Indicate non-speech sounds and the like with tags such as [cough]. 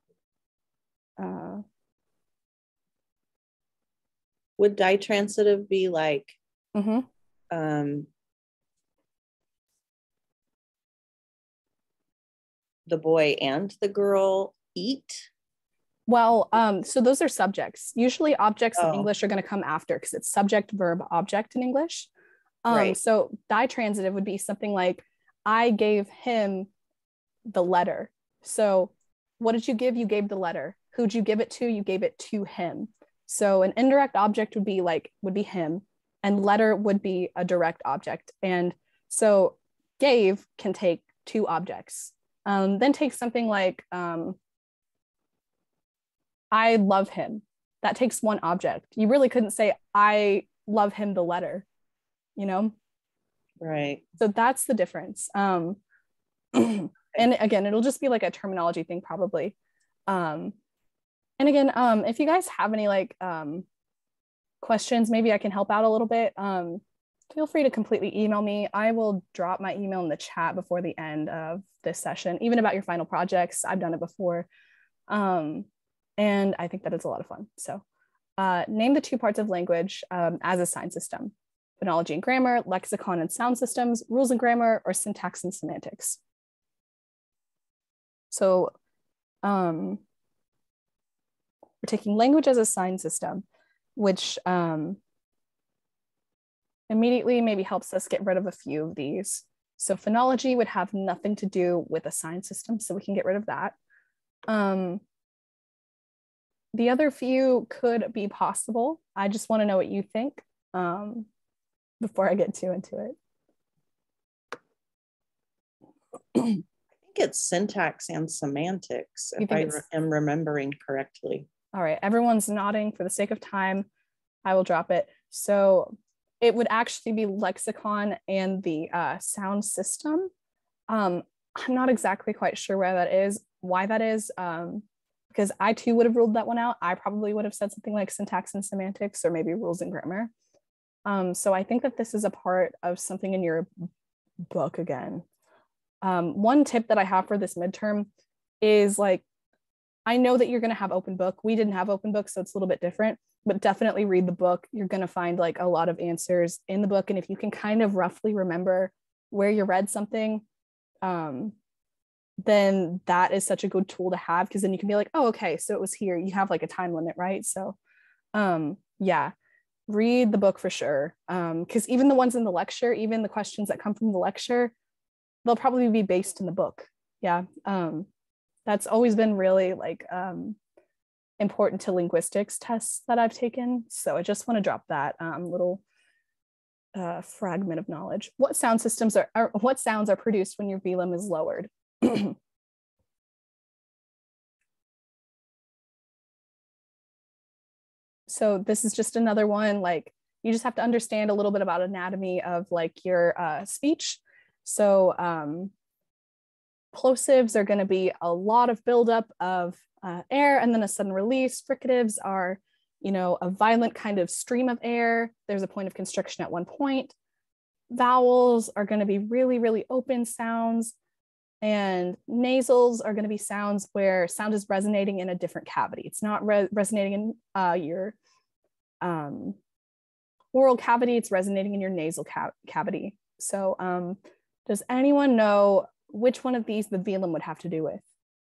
Uh, Would ditransitive be like, mm-hmm. um, the boy and the girl eat? Well, um, so those are subjects. Usually objects oh. in English are going to come after because it's subject, verb, object in English. Um, right. So ditransitive would be something like, I gave him the letter. So what did you give? You gave the letter. Who'd you give it to? You gave it to him. So an indirect object would be like, would be him, and letter would be a direct object. And so gave can take two objects. Um, then take something like, um, I love him. That takes one object. You really couldn't say, I love him, the letter, you know? Right. So that's the difference. Um, [clears throat] and again, it'll just be like a terminology thing, probably. Um, and again, um, if you guys have any like um, questions, maybe I can help out a little bit. Um, feel free to completely email me. I will drop my email in the chat before the end of this session, even about your final projects. I've done it before. Um, and I think that it's a lot of fun. So uh, name the two parts of language um, as a sign system, phonology and grammar, lexicon and sound systems, rules and grammar, or syntax and semantics. So um, we're taking language as a sign system, which um, immediately maybe helps us get rid of a few of these. So phonology would have nothing to do with a sign system, so we can get rid of that. Um, the other few could be possible. I just want to know what you think um, before I get too into it. [clears throat] I think it's syntax and semantics, if I am remembering correctly. All right, everyone's nodding for the sake of time. I will drop it. So it would actually be lexicon and the uh, sound system. Um, I'm not exactly quite sure where that is, why that is. Um, because I too would have ruled that one out. I probably would have said something like syntax and semantics or maybe rules and grammar. Um, so I think that this is a part of something in your book again. Um, one tip that I have for this midterm is like, I know that you're going to have open book. We didn't have open book, so it's a little bit different, but definitely read the book. You're going to find like a lot of answers in the book. And if you can kind of roughly remember where you read something, um, then that is such a good tool to have because then you can be like, oh, okay, so it was here. You have like a time limit, right? So, um, yeah, read the book for sure. Um, because even the ones in the lecture, even the questions that come from the lecture, they'll probably be based in the book. yeah. Um, that's always been really like um, important to linguistics tests that I've taken. So I just want to drop that um, little uh, fragment of knowledge. What sound systems are, are, what sounds are produced when your velum is lowered? [clears throat] so this is just another one like you just have to understand a little bit about anatomy of like your uh, speech. So um, plosives are going to be a lot of buildup of uh, air and then a sudden release. Fricatives are, you know, a violent kind of stream of air. There's a point of constriction at one point. Vowels are going to be really, really open sounds. And nasals are going to be sounds where sound is resonating in a different cavity. It's not re resonating in uh, your um, oral cavity, it's resonating in your nasal ca cavity. So um, does anyone know which one of these the velum would have to do with?